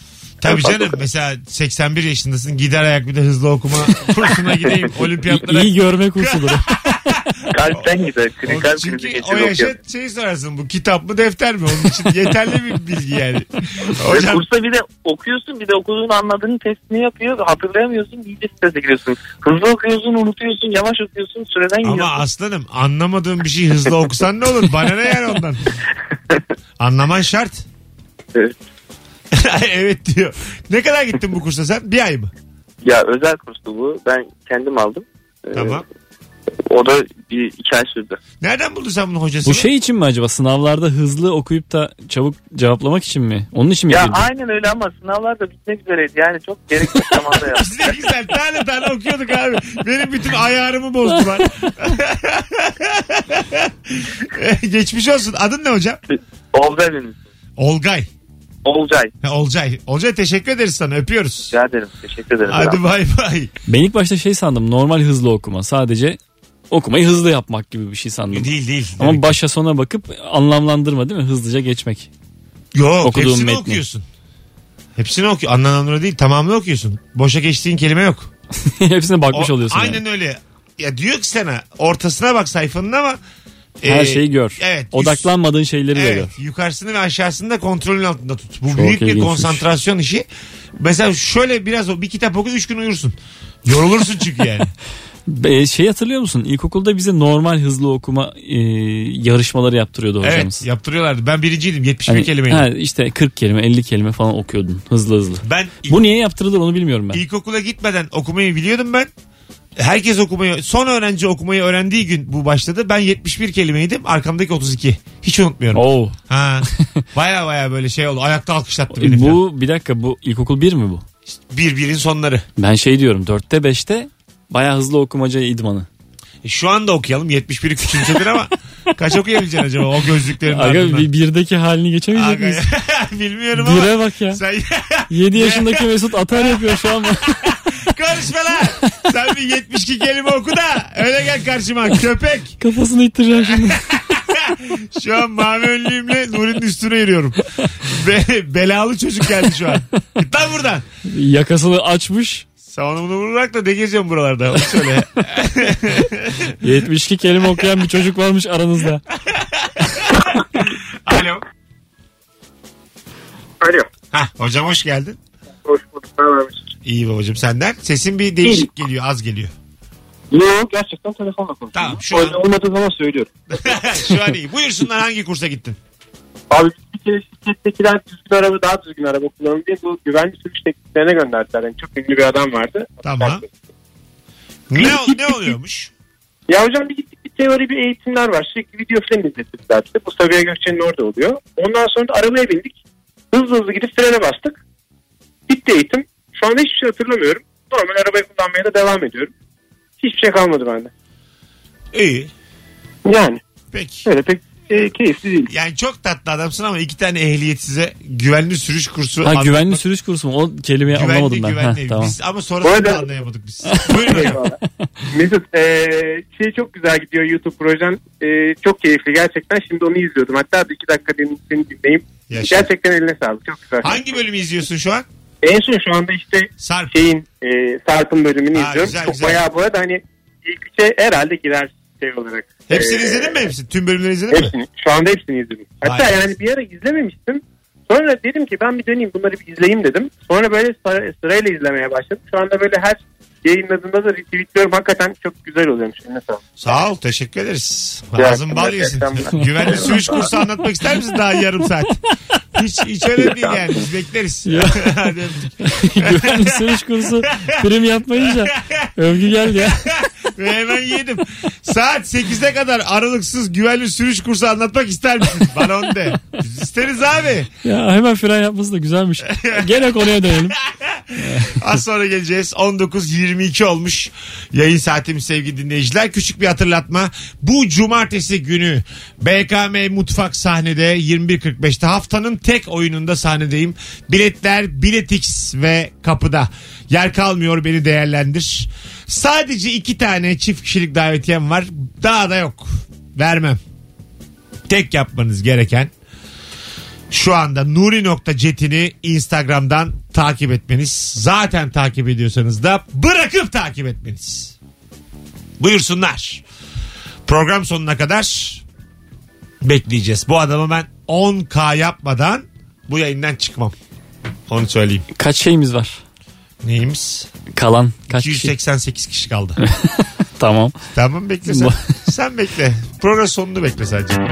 Tabii Fazla canım okudum. mesela 81 yaşındasın gider ayak bir de hızlı okuma kursuna gideyim olimpiyatlara. İyi görme kursudur. Kalpten gider. O- Kri- Kalp krizi Çünkü o geçiyor. yaşa okuyor. şey sorarsın bu kitap mı defter mi onun için yeterli bir bilgi yani. Ve Hocam kursa bir de okuyorsun bir de okuduğunu anladığını testini yapıyor. Hatırlayamıyorsun iyice strese giriyorsun. Hızlı okuyorsun unutuyorsun yavaş okuyorsun süreden ama gidiyorsun. aslanım anlamadığın bir şey hızlı okusan ne olur bana ne yani ondan. Anlaman şart. Evet. evet diyor. Ne kadar gittin bu kursa sen? Bir ay mı? Ya özel kurstu bu. Ben kendim aldım. Ee, Tamam. O da bir iki ay sürdü. Nereden buldun sen bunu hocasını? Bu şey için mi acaba? Sınavlarda hızlı okuyup da çabuk cevaplamak için mi? Onun için mi Ya yapıldı? aynen öyle ama sınavlar da bitmek üzereydi. Yani çok gereksiz zamanda yaptım. Biz ne güzel tane tane okuyorduk abi. Benim bütün ayarımı bozdular. Geçmiş olsun. Adın ne hocam? Olcay benim. Olgay. Olcay. Ha, Olcay. Olcay teşekkür ederiz sana. Öpüyoruz. Rica ederim. Teşekkür ederim. Hadi bay bay. Ben ilk başta şey sandım. Normal hızlı okuma. Sadece okumayı hızlı yapmak gibi bir şey sandım. Değil değil. Ama başa sona bakıp anlamlandırma değil mi? Hızlıca geçmek. Yok okuduğum hepsini metni. okuyorsun. Hepsini oku. Anlananları değil tamamını okuyorsun. Boşa geçtiğin kelime yok. Hepsine bakmış O- oluyorsun. aynen yani. öyle. Ya diyor ki sana ortasına bak sayfanın ama. Her e, şeyi gör. evet, üst- Odaklanmadığın şeyleri de Evet gör. yukarısını ve aşağısını da kontrolün altında tut. Bu Çok büyük bir ilginçmiş. konsantrasyon işi. Mesela şöyle biraz o bir kitap oku 3 gün uyursun. Yorulursun çünkü yani. Be- şey hatırlıyor musun? İlkokulda bize normal hızlı okuma e, yarışmaları yaptırıyordu hocamız. evet yaptırıyorlardı. Ben birinciydim 71 Hani- kelimeyle. ha, işte 40 kelime 50 kelime falan okuyordun hızlı hızlı. Ben Bu niye yaptırılır onu bilmiyorum ben. İlkokula gitmeden okumayı biliyordum ben. Herkes okumayı, son öğrenci okumayı öğrendiği gün bu başladı. Ben 71 kelimeydim, arkamdaki 32. Hiç unutmuyorum. Oo. Ha. Baya baya böyle şey oldu. Ayakta alkışlattı beni. Bu... Bu bir dakika bu ilkokul 1 mi bu? Bir birin sonları. Ben şey diyorum 4'te 5'te bayağı hızlı okumaca idmanı. E, Şu anda okuyalım. 71'i küçümsedir ama kaç okuyabileceksin acaba o gözlüklerin Aga ardından? bir, birdeki halini geçemeyecek Aga, miyiz? bilmiyorum ama. Bire bak ya. Sen 7 yaşındaki Mesut atar yapıyor şu an. karışma lan. Sen bir 72 kelime oku da öyle gel karşıma köpek. Kafasını ittireceğim şimdi. Şu an mavi önlüğümle Nuri'nin üstüne yürüyorum. Be- belalı çocuk geldi şu an. Git lan buradan. Yakasını açmış. Savunumu vurarak da ne geziyorsun buralarda? Onu söyle. 72 kelime okuyan bir çocuk varmış aranızda. Alo. Alo. Hah, hocam hoş geldin. Hoş bulduk. Ne haber Mesut? İyi babacığım senden. Sesin bir değişik geliyor az geliyor. Yok gerçekten telefonla konuşuyorum. Tamam, şu Öyle an- olmadığı zaman söylüyorum. Şu an iyi. Buyursunlar hangi kursa gittin? Abi bir kere şirkettekiler düzgün araba daha düzgün araba kullanın diye bu güvenli sürüş tekniklerine gönderdiler. Yani çok ünlü bir adam vardı. Tamam. Ne, ne oluyormuş? Ya hocam bir gittik bir teori bir eğitimler var. Sürekli video falan izlettiler bize. Bu Sabiha Gökçen'in orada oluyor. Ondan sonra da arabaya bindik. Hızlı hızlı gidip frene bastık. Bitti eğitim. Şu anda hiçbir şey hatırlamıyorum. Normal arabayı kullanmaya da devam ediyorum. Hiçbir şey kalmadı bende. İyi. Yani Peki. öyle pek e, keyifli değil. Yani çok tatlı adamsın ama iki tane ehliyet size güvenli sürüş kursu. Ha anlatmak- güvenli sürüş kursu mu? O kelimeyi Güvenli, anlamadım ben. güvenli. Heh, tamam. Biz ama sonrasını Bu da arada- anlayamadık biz. Buyurun hocam. Eyvallah. Mesut e, şey çok güzel gidiyor YouTube projen. E, çok keyifli gerçekten. Şimdi onu izliyordum. Hatta bir iki dakika dinleyip seni dinleyeyim. Yaşa. Gerçekten eline sağlık. Çok güzel. Hangi bölümü izliyorsun şu an? En son şu anda işte Sarp. şeyin e, Sarp'ın bölümünü Ha, izliyorum. güzel, Çok güzel. bayağı bu arada hani ilk üçe herhalde girer şey olarak. Hepsini E, izledin mi hepsini? Tüm bölümleri izledin mi? Hepsini. Şu anda hepsini izledim. Hatta Vay. yani bir ara izlememiştim. Sonra dedim ki ben bir döneyim bunları bir izleyeyim dedim. Sonra böyle sıra- sırayla izlemeye başladım. Şu anda böyle her yayınladığında da retweetliyorum. Hakikaten çok güzel oluyormuş. Eline sağlık. Sağ ol teşekkür ederiz. Ağzın İyi akşamlar, bal iyi yesin. akşamlar. Güvenli sürüş kursu anlatmak ister misin daha yarım saat? Hiç, hiç öyle değil yani biz bekleriz. Hadi öptük. güvenli sürüş kursu prim yapmayınca övgü geldi ya. Ve hemen yedim. Saat 8'e kadar aralıksız güvenli sürüş kursu anlatmak ister misin? Bana onu de. Biz isteriz abi. Ya hemen fren yapması da güzelmiş. Gene konuya dönelim. Az sonra geleceğiz. 19.22 olmuş yayın saatimiz sevgili dinleyiciler. Küçük bir hatırlatma. Bu cumartesi günü BKM Mutfak sahnede 21.45'te haftanın tek oyununda sahnedeyim. Biletler Biletix ve kapıda. Yer kalmıyor beni değerlendir. Sadece iki tane çift kişilik davetiyem var. Daha da yok. Vermem. Tek yapmanız gereken şu anda nuri.cetini Instagram'dan takip etmeniz. Zaten takip ediyorsanız da bırakıp takip etmeniz. Buyursunlar. Program sonuna kadar bekleyeceğiz. Bu adamı ben 10K yapmadan bu yayından çıkmam. Onu söyleyeyim. Kaç şeyimiz var? Neyimiz? Kalan kaç kişi? 288 kişi kaldı. Tamam. tamam bekle sen. sen bekle. Program sonunu bekle sadece.